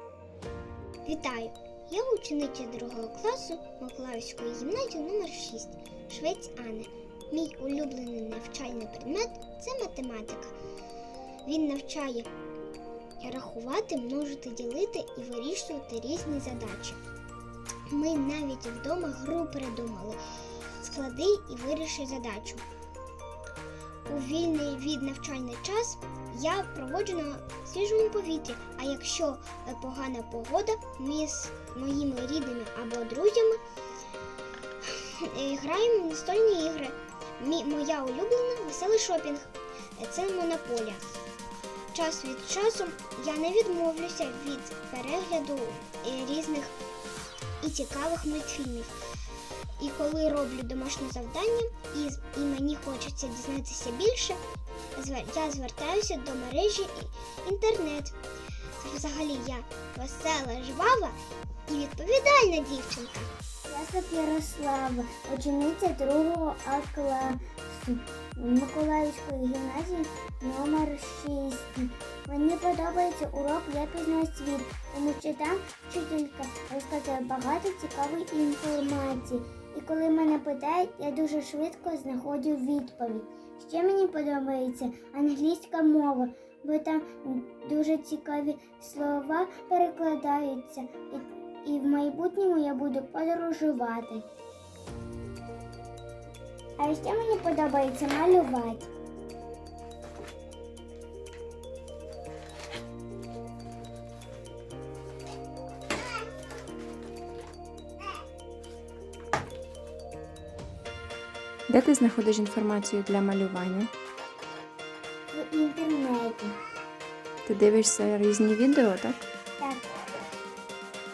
Вітаю! Я учениця другого класу Миколаївської гімназії номер 6 Швець Анна. Мій улюблений навчальний предмет це математика. Він навчає рахувати, множити, ділити і вирішувати різні задачі. Ми навіть вдома гру придумали. Склади і виріши задачу. У вільний від навчальний час я проводжу на свіжому повітрі, а якщо погана погода, ми з моїми рідними або друзями е, граємо в настольні ігри. Моя улюблена веселий шопінг. Це монополія. Час від часу я не відмовлюся від перегляду е, різних і цікавих мультфільмів. І коли роблю домашнє завдання і, і мені хочеться дізнатися більше, я звертаюся до мережі інтернет. Взагалі я весела, жвава і відповідальна дівчинка. Я Ярослава, учениця другого А класу Миколаївської гімназії номер 6. Мені подобається урок Я пізнаю світ, тому що там вчителька розказує багато цікавої інформації. І коли мене питають, я дуже швидко знаходжу відповідь. Ще мені подобається англійська мова, бо там дуже цікаві слова перекладаються. І і в майбутньому я буду подорожувати. А ще мені подобається малювати. Де ти знаходиш інформацію для малювання? В інтернеті. Ти дивишся різні відео, так? Так.